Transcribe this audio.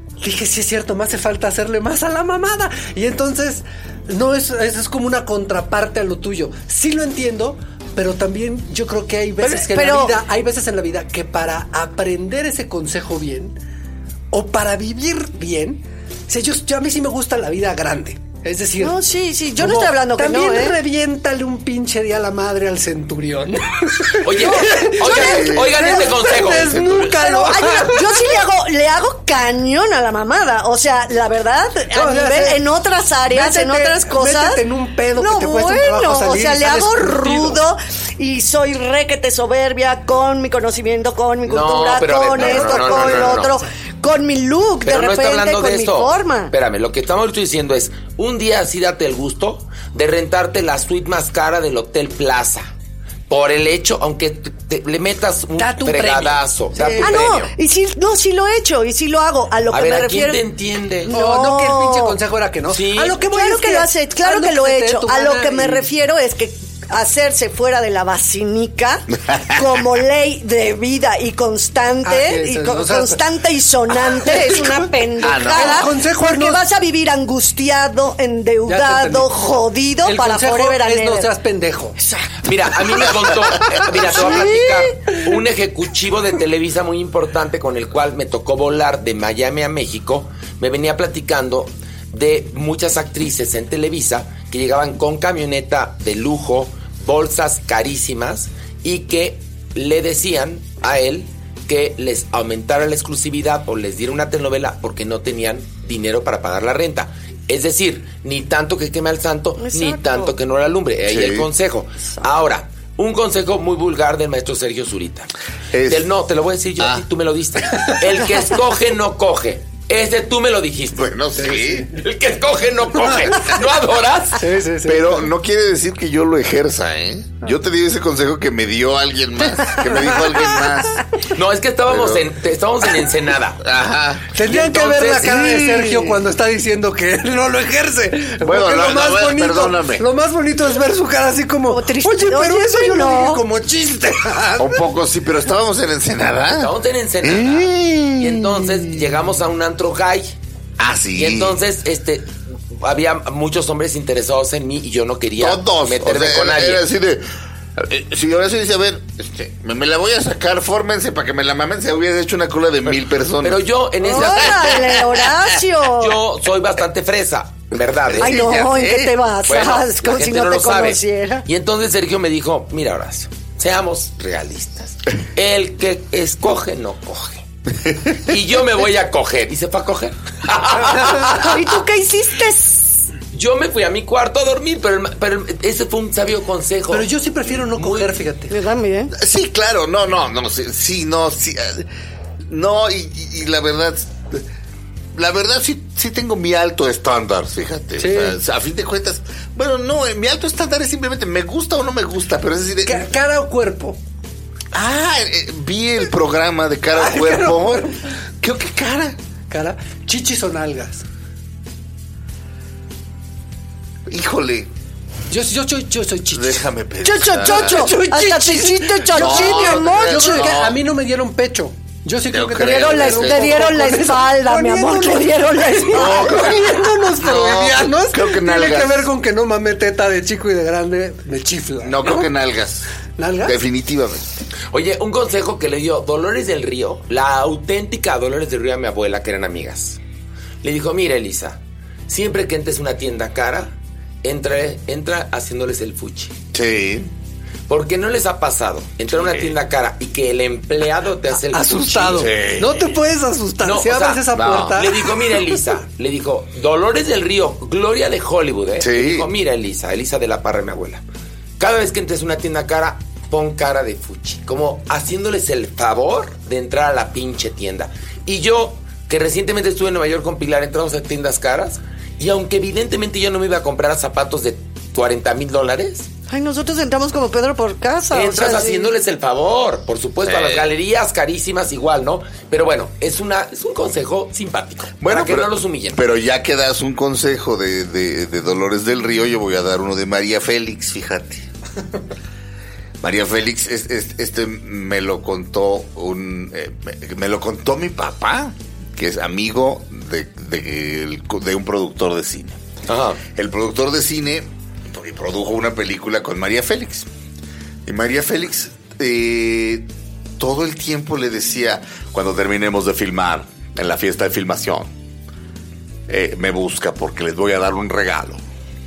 dije, sí es cierto, me hace falta hacerle más a la mamada. Y entonces, no es, es, es como una contraparte a lo tuyo. Sí lo entiendo. Pero también yo creo que hay veces Pero- que en la vida, hay veces en la vida que para aprender ese consejo bien o para vivir bien, o sea, yo, yo a mí sí me gusta la vida grande. Es decir, No, sí, sí, yo no estoy hablando que también no, ¿eh? reviéntale un pinche día a la madre al centurión. Oye, oigan, oigan este consejo. Desnúcalo. Ay, yo, yo sí le hago, le hago cañón a la mamada. O sea, la verdad, No, a o sea, nivel, en otras áreas, en otras cosas. en un pedo que te un bueno, trabajo salir o sea, le hago curtido. rudo y soy requete soberbia con mi conocimiento, con mi cultura, pero con esto, no, no, con no, lo no, no. otro. Con mi look, Pero de no repente, está hablando con de mi esto. forma. Espérame, lo que estamos diciendo es, un día así date el gusto de rentarte la suite más cara del Hotel Plaza. Por el hecho, aunque te- te- le metas un Da tu fregadazo. da tu Ah, no, premio. y sí, no, sí lo he hecho, y sí lo hago. A lo A que ver, me ¿a quién refiero. te entiende? No, no, que el pinche consejo era que no. Sí. A lo que voy Claro es que lo hace, claro haz que lo se he te dé hecho. tu A lo gana que me y- refiero es que hacerse fuera de la basinica como ley de vida y constante Ah, y sí, co- o sea, constante y sonante. Es una pendejada El consejo porque no- vas a vivir angustiado, endeudado, jodido El para forever and es no seas pendejo. Mira, a mí me contó, mira, te voy a platicar, un ejecutivo de Televisa muy importante con el cual me tocó volar de Miami a México, me venía platicando de muchas actrices en Televisa que llegaban con camioneta de lujo, bolsas carísimas y que le decían a él que les aumentara la exclusividad o les diera una telenovela porque no tenían dinero para pagar la renta. Es decir, ni tanto que queme al santo, ni tanto que no la alumbre. Ahí Sí. el consejo. Ahora, un consejo muy vulgar del maestro Sergio Zurita. Es- Del no, te lo voy a decir yo, a ti, Ah. tú me lo diste. El que escoge no coge. Ese tú me lo dijiste. Bueno, sí. El que escoge no coge. ¿No adoras? Sí, sí, sí. Pero no quiere decir que yo lo ejerza, ¿eh? Yo te di ese consejo que me dio alguien más, que me dijo alguien más. No, es que estábamos, Pero- en, estábamos en Ensenada. Ajá. Tendrían que ver la cara de. Sergio cuando está diciendo que él no lo ejerce. Bueno, Porque no, lo más no, bonito, perdóname. lo más bonito es ver su cara así como, Como triste. oye, pero eso yo lo no". dije como chiste. Un poco sí, pero estábamos en Ensenada. Estábamos en Ensenada. Mm. Y entonces llegamos a un antro gay. Ah, sí. Y entonces, este, había muchos hombres interesados en mí y yo no quería Todos. meterme o sea, con nadie. Era así de. eh, Si ahora sí dice, a ver, este, me, me la voy a sacar, fórmense para que me la mamen, se hubiera hecho una cola de mil personas. Pero yo en ese ¡Órale, Horacio! yo soy bastante fresa, ¿verdad? eh? Ay, no, ¿en qué te vas? Bueno, como si no, no te conociera. Y entonces Sergio me dijo, mira Horacio, seamos realistas. El que escoge no coge. Y yo me voy a coger. Y se fue a coger. ¿Y tú qué hiciste? Yo me fui a mi cuarto a dormir, pero, pero el- ese fue un sabio consejo. Pero yo sí prefiero no coger, fíjate. Me da bien. Sí, claro, no, no, no, sí, sí, no, sí. eh, No, y, y- la verdad. La verdad sí, sí tengo mi alto estándar, fíjate. Sí. O sea, a fin de cuentas. Bueno, no, eh, mi alto estándar es simplemente me gusta o no me gusta, pero es decir. Eh, cara o cuerpo. Ah, eh, vi el programa de cara al cuerpo. Creo que cara. Cara, chichis o nalgas. Híjole, Yo, yo, yo, yo soy chichis. déjame pensar. Chocho, chocho. Soy Hasta te hiciste No, chochín, mi amor. Yo creo que No. a mí no me dieron pecho. Yo sí creo Yo que Te dieron la, te dieron la espalda, mi amor. Te dieron la espalda. creo que- Poniéndonos No, creo que tiene nalgas. que ver con que no mame teta de chico y de grande me chifla. No, creo que nalgas. ¿Nalgas? Definitivamente. Oye, un consejo que le dio Dolores del Río, la auténtica Dolores del Río a mi abuela, que eran amigas. Le dijo, mira Elisa, siempre que entres a una tienda cara, entra, entra haciéndoles el fuchi. Sí. Porque no les ha pasado entrar a una tienda cara y que el empleado te hace el Asustado. Sí. No te puedes asustar. No, si o abres sea, esa no. puerta. Le dijo, mira Elisa, le dijo, Dolores del Río, Gloria de Hollywood, ¿eh? Sí. Le dijo, mira Elisa, Elisa de la Parra, mi abuela. Cada vez que entres a una tienda cara, pon cara de fuchi. Como haciéndoles el favor de entrar a la pinche tienda. Y yo, que recientemente estuve en Nueva York con Pilar, entramos a tiendas caras. Y aunque evidentemente yo no me iba a comprar zapatos de 40 mil dólares, Ay, nosotros entramos como Pedro por casa. o entras sí. haciéndoles el favor. Por supuesto, a las galerías carísimas igual, ¿no? Pero bueno, es, una, es un consejo simpático. para que no los humillen. Pero ya que das un consejo de, de- de Dolores del Río, yo voy a dar uno de María Félix, fíjate. María Félix, es- es- este me lo contó un, eh, me, me lo contó mi papá, que es amigo de, de- el- de un productor de cine. Ajá. El productor de cine produjo una película con María Félix. Y María Félix eh, todo el tiempo le decía, cuando terminemos de filmar, en la fiesta de filmación, eh, me busca porque les voy a dar un regalo.